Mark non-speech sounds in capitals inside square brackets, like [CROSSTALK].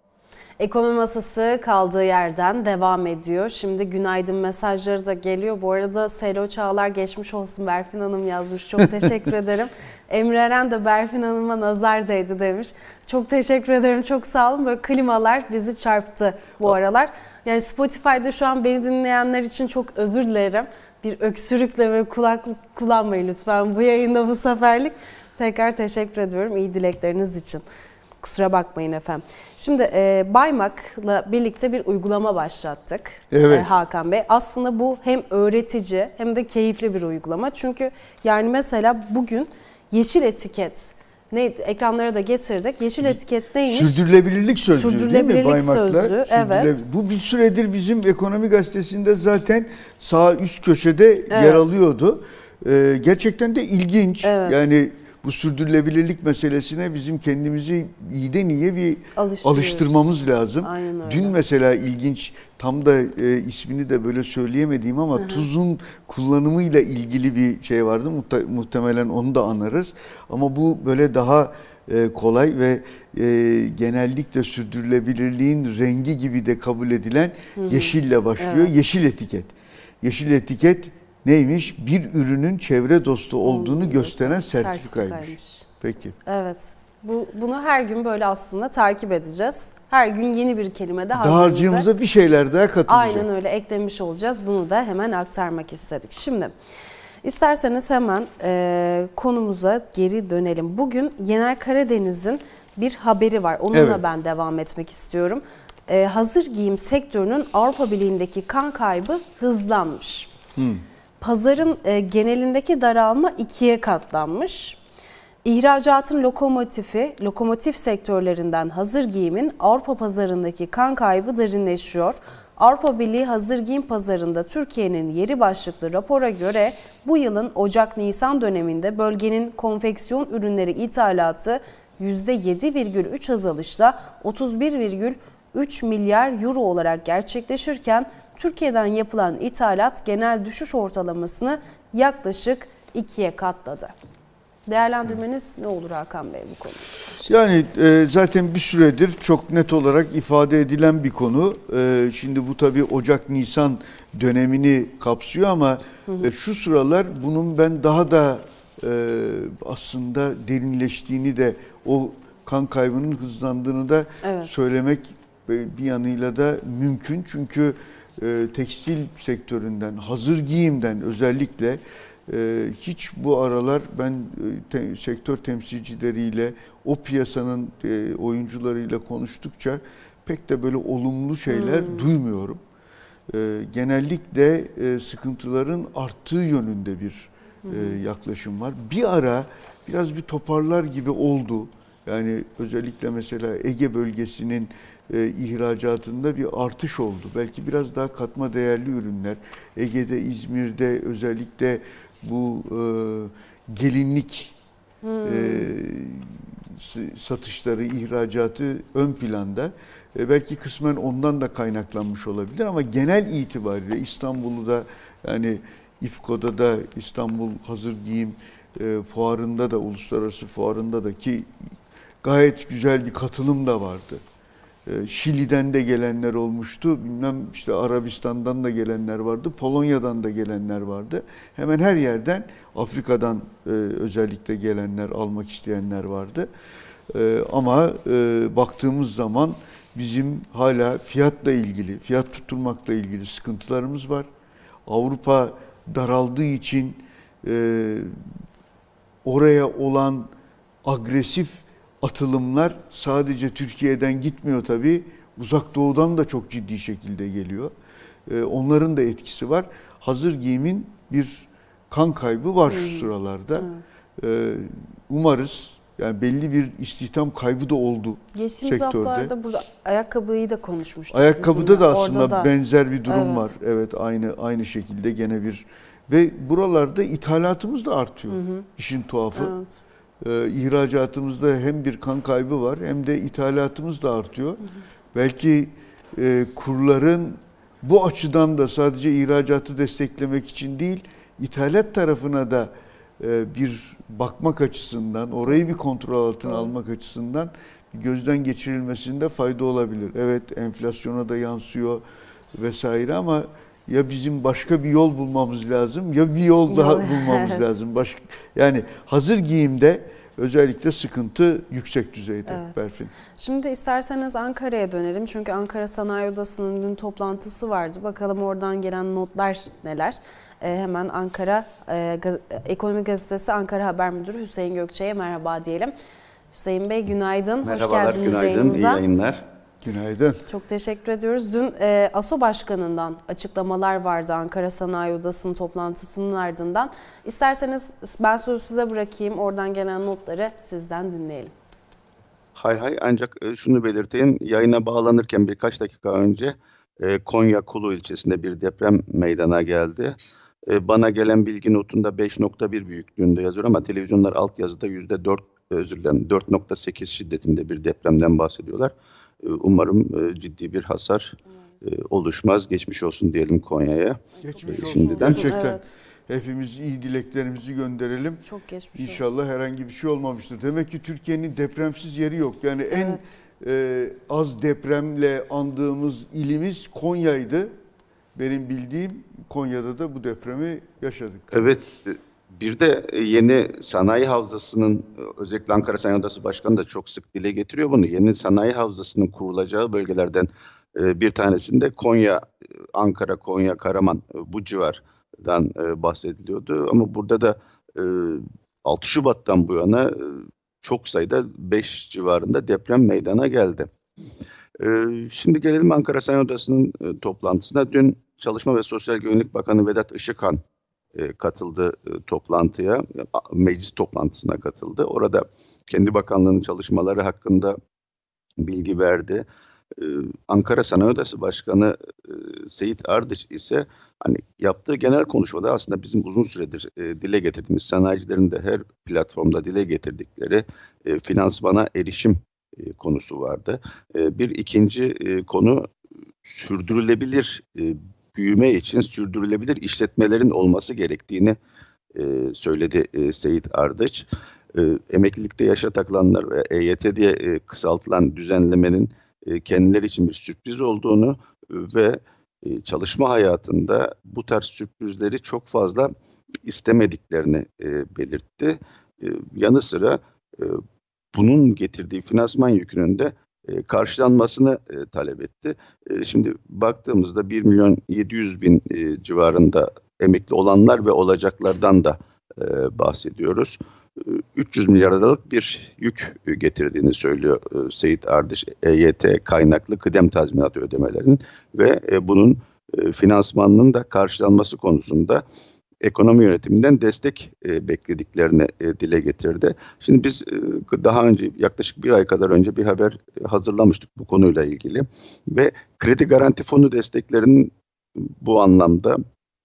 Ekonomi masası kaldığı yerden devam ediyor. Şimdi günaydın mesajları da geliyor. Bu arada Selo Çağlar geçmiş olsun Berfin Hanım yazmış. Çok [LAUGHS] teşekkür ederim. Emre Eren de Berfin Hanım'a nazar değdi demiş. Çok teşekkür ederim. Çok sağ olun. Böyle klimalar bizi çarptı bu aralar. Yani Spotify'da şu an beni dinleyenler için çok özür dilerim. Bir öksürükle ve kulaklık kullanmayın lütfen bu yayında bu seferlik. Tekrar teşekkür ediyorum iyi dilekleriniz için. Kusura bakmayın efendim. Şimdi e, Baymak'la birlikte bir uygulama başlattık evet. e, Hakan Bey. Aslında bu hem öğretici hem de keyifli bir uygulama. Çünkü yani mesela bugün yeşil etiket ne ekranlara da getirdik. Yeşil etiket neymiş? Sürdürülebilirlik sözlüğü Sürdürülebilirlik değil mi Baymak'la? Sözlüğü, evet. Bu bir süredir bizim ekonomi gazetesinde zaten sağ üst köşede evet. yer alıyordu. Ee, gerçekten de ilginç. Evet. Yani bu sürdürülebilirlik meselesine bizim kendimizi iyiden iyiye bir alıştırmamız lazım. Aynen öyle. Dün mesela ilginç tam da e, ismini de böyle söyleyemediğim ama Hı-hı. tuzun kullanımıyla ilgili bir şey vardı. Muhtemelen onu da anarız. Ama bu böyle daha e, kolay ve e, genellikle sürdürülebilirliğin rengi gibi de kabul edilen Hı-hı. yeşille başlıyor. Evet. Yeşil etiket. Yeşil etiket neymiş? Bir ürünün çevre dostu olduğunu Olduğunu gösteren sertifikaymış. sertifikaymış. Peki. Evet. Bu, bunu her gün böyle aslında takip edeceğiz. Her gün yeni bir kelime de Dağarcığımıza bir şeyler daha katılacak. Aynen öyle eklemiş olacağız. Bunu da hemen aktarmak istedik. Şimdi isterseniz hemen e, konumuza geri dönelim. Bugün Yener Karadeniz'in bir haberi var. Onunla evet. ben devam etmek istiyorum. E, hazır giyim sektörünün Avrupa Birliği'ndeki kan kaybı hızlanmış. Hmm pazarın e, genelindeki daralma ikiye katlanmış. İhracatın lokomotifi, lokomotif sektörlerinden hazır giyimin Avrupa pazarındaki kan kaybı derinleşiyor. Avrupa Birliği hazır giyim pazarında Türkiye'nin yeri başlıklı rapora göre bu yılın Ocak-Nisan döneminde bölgenin konfeksiyon ürünleri ithalatı %7,3 azalışla 31,3 milyar euro olarak gerçekleşirken Türkiye'den yapılan ithalat genel düşüş ortalamasını yaklaşık ikiye katladı. Değerlendirmeniz ne olur Hakan Bey bu konuda? Yani e, zaten bir süredir çok net olarak ifade edilen bir konu. E, şimdi bu tabii Ocak-Nisan dönemini kapsıyor ama hı hı. E, şu sıralar bunun ben daha da e, aslında derinleştiğini de o kan kaybının hızlandığını da evet. söylemek bir yanıyla da mümkün. Çünkü e, tekstil sektöründen, hazır giyimden özellikle e, hiç bu aralar ben e, te, sektör temsilcileriyle, o piyasanın e, oyuncularıyla konuştukça pek de böyle olumlu şeyler hmm. duymuyorum. E, genellikle e, sıkıntıların arttığı yönünde bir e, yaklaşım var. Bir ara biraz bir toparlar gibi oldu. Yani özellikle mesela Ege bölgesinin e, ihracatında bir artış oldu. Belki biraz daha katma değerli ürünler. Ege'de, İzmir'de özellikle bu e, gelinlik hmm. e, satışları, ihracatı ön planda. E, belki kısmen ondan da kaynaklanmış olabilir ama genel itibariyle İstanbul'u da yani İFKO'da da İstanbul Hazır Giyim e, fuarında da uluslararası fuarında da ki gayet güzel bir katılım da vardı. E, Şili'den de gelenler olmuştu. Bilmem işte Arabistan'dan da gelenler vardı. Polonya'dan da gelenler vardı. Hemen her yerden Afrika'dan e, özellikle gelenler, almak isteyenler vardı. E, ama e, baktığımız zaman bizim hala fiyatla ilgili, fiyat tutturmakla ilgili sıkıntılarımız var. Avrupa daraldığı için e, oraya olan agresif atılımlar sadece Türkiye'den gitmiyor tabii. Uzak Doğu'dan da çok ciddi şekilde geliyor. E, onların da etkisi var. Hazır giyimin bir kan kaybı var şu hmm. sıralarda. E, umarız yani belli bir istihdam kaybı da oldu Geçtiğimiz sektörde. haftalarda burada ayakkabıyı da konuşmuştuk Ayakkabıda sizinle. da aslında da. benzer bir durum evet. var. Evet aynı aynı şekilde gene bir ve buralarda ithalatımız da artıyor. Hı hı. İşin tuhafı. Evet. Ee, ihracatımızda hem bir kan kaybı var hem de ithalatımız da artıyor. Hı hı. Belki e, kurların bu açıdan da sadece ihracatı desteklemek için değil, ithalat tarafına da e, bir bakmak açısından, orayı bir kontrol altına evet. almak açısından gözden geçirilmesinde fayda olabilir. Evet enflasyona da yansıyor vesaire ama ya bizim başka bir yol bulmamız lazım ya bir yol daha bulmamız evet. [LAUGHS] lazım. Başka, yani hazır giyimde özellikle sıkıntı yüksek düzeyde evet. Berfin. Şimdi isterseniz Ankara'ya dönelim. Çünkü Ankara Sanayi Odası'nın dün toplantısı vardı. Bakalım oradan gelen notlar neler. Ee, hemen Ankara e, gaz, Ekonomi Gazetesi Ankara Haber Müdürü Hüseyin Gökçe'ye merhaba diyelim. Hüseyin Bey günaydın. Merhabalar, Hoş geldiniz günaydın, yayınımıza. iyi yayınlar. Günaydın. Çok teşekkür ediyoruz. Dün e, ASO Başkanı'ndan açıklamalar vardı Ankara Sanayi Odası'nın toplantısının ardından. İsterseniz ben sözü size bırakayım. Oradan gelen notları sizden dinleyelim. Hay hay ancak e, şunu belirteyim. Yayına bağlanırken birkaç dakika önce e, Konya Kulu ilçesinde bir deprem meydana geldi. E, bana gelen bilgi notunda 5.1 büyüklüğünde yazıyor ama televizyonlar alt yazıda %4 özür dilerim 4.8 şiddetinde bir depremden bahsediyorlar. Ee, umarım e, ciddi bir hasar e, oluşmaz. Geçmiş olsun diyelim Konya'ya. Geçmiş olsun. Şimdiden. Gerçekten. Evet. Hepimiz iyi dileklerimizi gönderelim. Çok geçmiş İnşallah olsun. herhangi bir şey olmamıştır. Demek ki Türkiye'nin depremsiz yeri yok. Yani en evet. e, az depremle andığımız ilimiz Konya'ydı. Benim bildiğim Konya'da da bu depremi yaşadık. Evet. Bir de e, yeni sanayi havzasının e, özellikle Ankara Sanayi Odası Başkanı da çok sık dile getiriyor bunu. Yeni sanayi havzasının kurulacağı bölgelerden e, bir tanesinde Konya, Ankara, Konya, Karaman bu civardan bahsediliyordu. Ama burada da 6 Şubat'tan bu yana çok sayıda 5 civarında deprem meydana geldi. Şimdi gelelim Ankara Sanayi Odası'nın toplantısına. Dün Çalışma ve Sosyal Güvenlik Bakanı Vedat Işıkhan e, katıldı e, toplantıya, meclis toplantısına katıldı. Orada kendi bakanlığının çalışmaları hakkında bilgi verdi. E, Ankara Sanayi Odası Başkanı Seyit Ardıç ise hani yaptığı genel konuşmada aslında bizim uzun süredir dile getirdiğimiz sanayicilerin de her platformda dile getirdikleri finansmana erişim konusu vardı. bir ikinci konu sürdürülebilir büyüme için sürdürülebilir işletmelerin olması gerektiğini e, söyledi e, Seyit Ardıç. E, emeklilikte yaşa takılanlar ve EYT diye e, kısaltılan düzenlemenin e, kendileri için bir sürpriz olduğunu ve e, çalışma hayatında bu tarz sürprizleri çok fazla istemediklerini e, belirtti. E, yanı sıra e, bunun getirdiği finansman yükünün de e, karşılanmasını e, talep etti. E, şimdi baktığımızda 1 milyon 700 bin civarında emekli olanlar ve olacaklardan da bahsediyoruz. 300 milyar liralık bir yük getirdiğini söylüyor Seyit Ardış EYT kaynaklı kıdem tazminatı ödemelerinin ve bunun finansmanının da karşılanması konusunda ekonomi yönetiminden destek e, beklediklerini e, dile getirdi. Şimdi biz e, daha önce yaklaşık bir ay kadar önce bir haber hazırlamıştık bu konuyla ilgili ve kredi garanti fonu desteklerinin bu anlamda